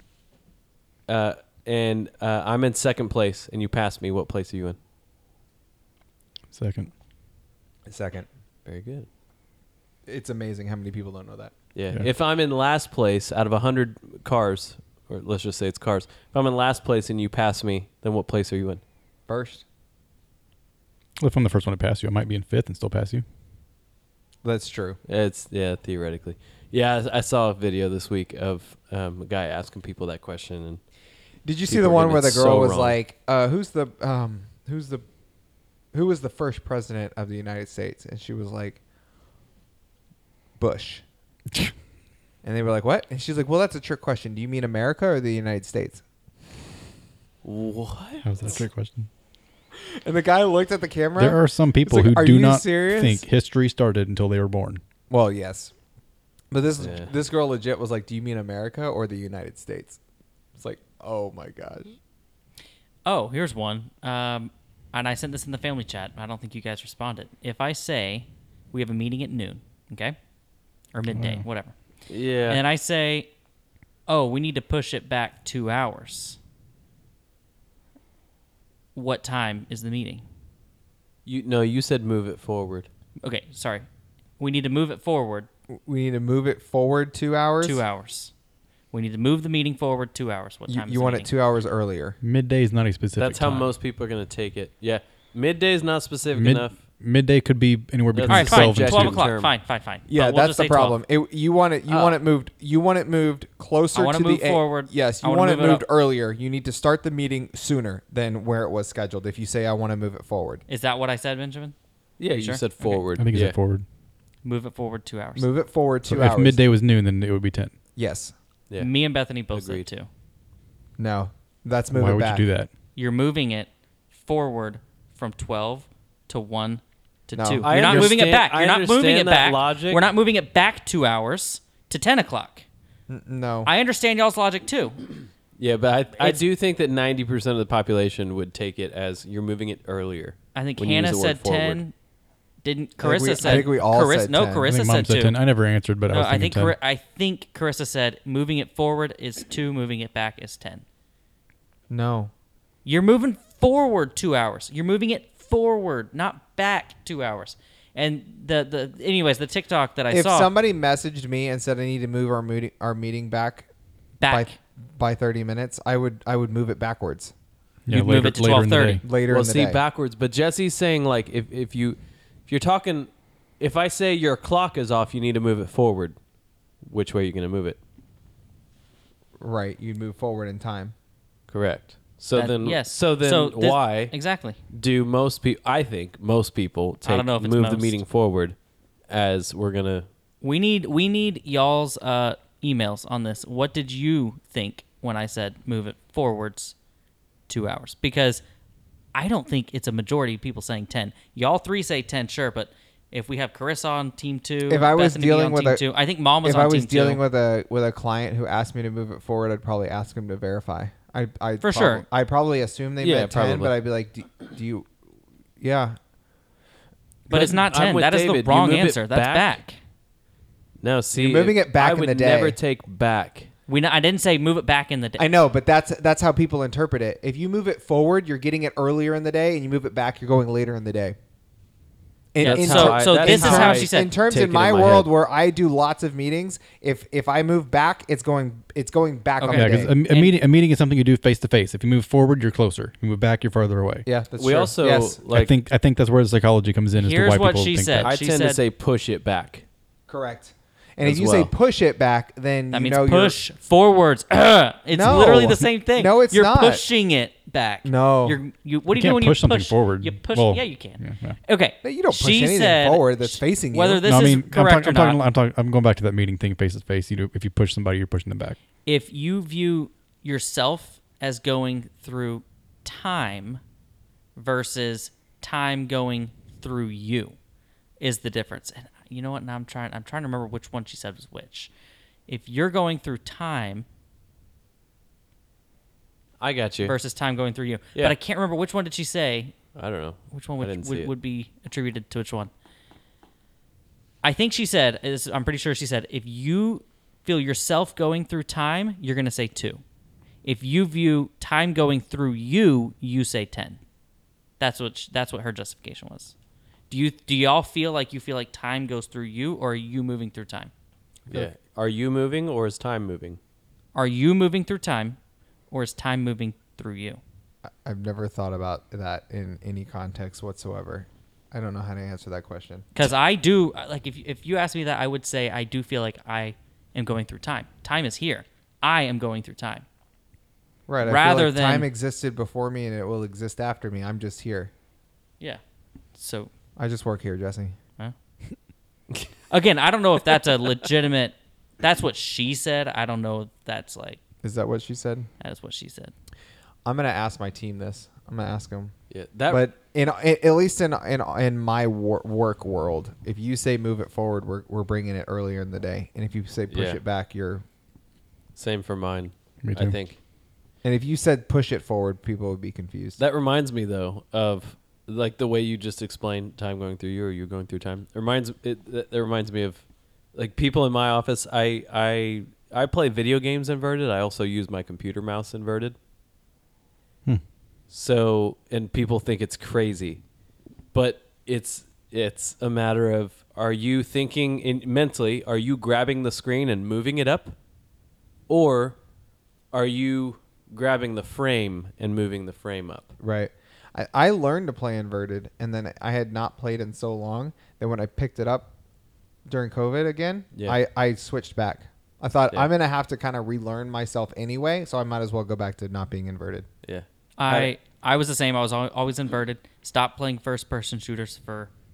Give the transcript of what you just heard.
uh, and uh, I'm in second place and you pass me, what place are you in? Second, Second. Very good. It's amazing how many people don't know that. Yeah. Yeah. If I'm in last place out of 100 cars, or let's just say it's cars, if I'm in last place and you pass me, then what place are you in? First, well, if I'm the first one to pass you, I might be in fifth and still pass you. that's true. It's, yeah, theoretically. Yeah, I I saw a video this week of um, a guy asking people that question. And Did you see People the are one getting where the it girl so was wrong. like, uh, "Who's the um, who's the who was the first president of the United States?" And she was like, "Bush." and they were like, "What?" And she's like, "Well, that's a trick question. Do you mean America or the United States?" what? How's that a trick question? And the guy looked at the camera. There are some people like, who "Are do you not serious?" think history started until they were born. well, yes, but this Yeah. this girl legit was like, "Do you mean America or the United States?" It's like, oh my gosh. Oh, here's one. Um, and I sent this in the family chat. I don't think you guys responded. If I say we have a meeting at noon, okay, or midday, Wow. whatever, Mm. Yeah. and I say, oh, we need to push it back two hours. What time is the meeting? You no, you said move it forward. Okay, sorry. We need to move it forward We need to move it forward two hours. two hours. We need to move the meeting forward two hours. What You, time? is you the want it meeting? two hours earlier. Midday is not a specific. That's how time. most people are going to take it. Yeah, midday is not specific Mid- enough. Midday could be anywhere That's between All right, fine. twelve and subjective. Twelve two. o'clock. term. Fine, fine, fine. Yeah, But we'll that's just the say 12. problem. It, you want it. You Oh. want it moved. You want it moved closer I to wanna the move a- forward. yes, I you wanna want it move it moved up. earlier. You need to start the meeting sooner than where it was scheduled. If you say I want to move it forward, Is that what I said, Benjamin? Yeah, you sure? said Okay. forward. I think it's yeah. at forward. Move it forward two hours. move it forward two So hours. If midday was noon, then it would be ten. Yes. Yeah. Me and Bethany both Agreed. said two. No. That's move Why it would back. you do that? You're moving it forward from twelve to one to No. two. You're I not moving it understand- back. I You're not moving understand it that back. logic. We're not moving it back two hours to ten o'clock. N- No. I understand y'all's logic too. Yeah, but I, I It's- do think that ninety percent of the population would take it as you're moving it earlier. I think when you use Hannah the word said forward. ten. Didn't think Carissa we- I said? think we all Carissa, said no. 10. I Carissa think mom said said two. ten. I never answered, but I no, was I thinking think ten. Cari- I think Carissa said moving it forward is two, moving it back is ten. no. You're moving forward two hours. You're moving it forward, not back two hours. And the the anyways, the TikTok that I if saw somebody messaged me and said I need to move our moodi- our meeting back, by back by thirty minutes, I would I would move it backwards yeah, You'd later, move it to later in the 12:30. day. later well, in the see day. backwards. But Jesse's saying like if if you if you're talking, if I say your clock is off, you need to move it forward. Which way are you going to move it? right. You'd move forward in time. Correct. So that- then, yes. So then, this- why exactly? do most people? I think most people take I don't know if it's move the most. meeting forward as we're gonna We need we need y'all's uh, emails on this. What did you think when I said move it forwards two hours? Because I don't think it's a majority of people saying ten. Y'all three say ten, sure, but if we have Carissa on team two, If I was Bethany B dealing on with team a- two, I think Mom was if on I was team dealing two. with a with a client who asked me to move it forward, I'd probably ask him to verify. I I For sure. I probably assume they Yeah, meant ten, probably. but I'd be like, do, do you? Yeah, but it's not I'm ten. with That is David. the You wrong move it answer. That's back. back. Now see, You're moving if- it back I in would the day. never take back. We n- I didn't say move it back in the day. I know, but that's that's how people interpret it. If you move it forward, you're getting it earlier in the day, and you move it back, you're going later in the day. In, That's in- how so I- so that's this is how how I she said. in terms take in it my, in my world head. where I do lots of meetings, if if I move back, it's going it's going back Okay. on Yeah, the because day. a, a meeting a meeting is something you do face to face. If you move forward, you're closer. If you move back, you're farther away. yeah, that's we true. also yes, like. I think I think that's where the psychology comes in. As Here's to why what people she think said. That. I she tend to said- say push it back. correct. And if as you say well. push it back, then That you means know you're- push forwards. it's No. literally the same thing. No, it's you're not. pushing it back. No. you're you. What You do you do can't when push you something forward. You push. Well, yeah, you can. yeah, Okay. No, you don't push she anything said- forward that's facing you. Whether this no, I is mean, I'm, correct talking, I'm, or not, talking, I'm talking. I'm going back to that meeting thing, face to face. You do if you push somebody, you're pushing them back. if you view yourself as going through time versus time going through you is the difference. And you know what? Now I'm trying I'm trying to remember which one she said was which. If you're going through time I got you. versus time going through you. Yeah. But I can't remember which one did she say I don't know. which one I would, didn't see would, it. would be attributed to which one i think she said is- i'm pretty sure she said if you feel yourself going through time you're going to say two if you view time going through you you say ten that's what sh that's what her justification was do you do y'all feel like you feel like time goes through you or are you moving through time Yeah. Are you moving or is time moving? are you moving through time or is time moving through you I- I've never thought about that in any context whatsoever. I don't know how to answer that question. Because I do uh, like if if you ask me that, I would say I do feel like I am going through time. Time is here. I am going through time. Right. I feel Rather like than- time existed before me and it will exist after me. I'm just here. Yeah. So I just work here, Jesse. huh? again, I don't know if that's a legitimate. That's what she said. I don't know. If that's like Is that what she said? that is what she said. I'm gonna ask my team this. I'm gonna ask them. Yeah. That but in, in at least in in in my wor- work world, if you say move it forward, we're we're bringing it earlier in the day, and if you say push Yeah. it back, you're same for mine. Me I too. think. and if you said push it forward, people would be confused. That reminds me though of like the way you just explained time going through you or you going through time. It reminds it that that reminds me of like people in my office. I I I play video games inverted. I also use my computer mouse inverted. So and people think it's crazy, but it's it's a matter of are you thinking in, mentally? Are you grabbing the screen and moving it up, or are you grabbing the frame and moving the frame up? Right. I, I learned to play inverted, and then I had not played in so long that when I picked it up during COVID again, Yeah. I, I switched back. I thought Yeah. I'm gonna have to kind of relearn myself anyway, so I might as well go back to not being inverted. Yeah. I I was the same. I was al- always inverted. Stopped playing first person shooters for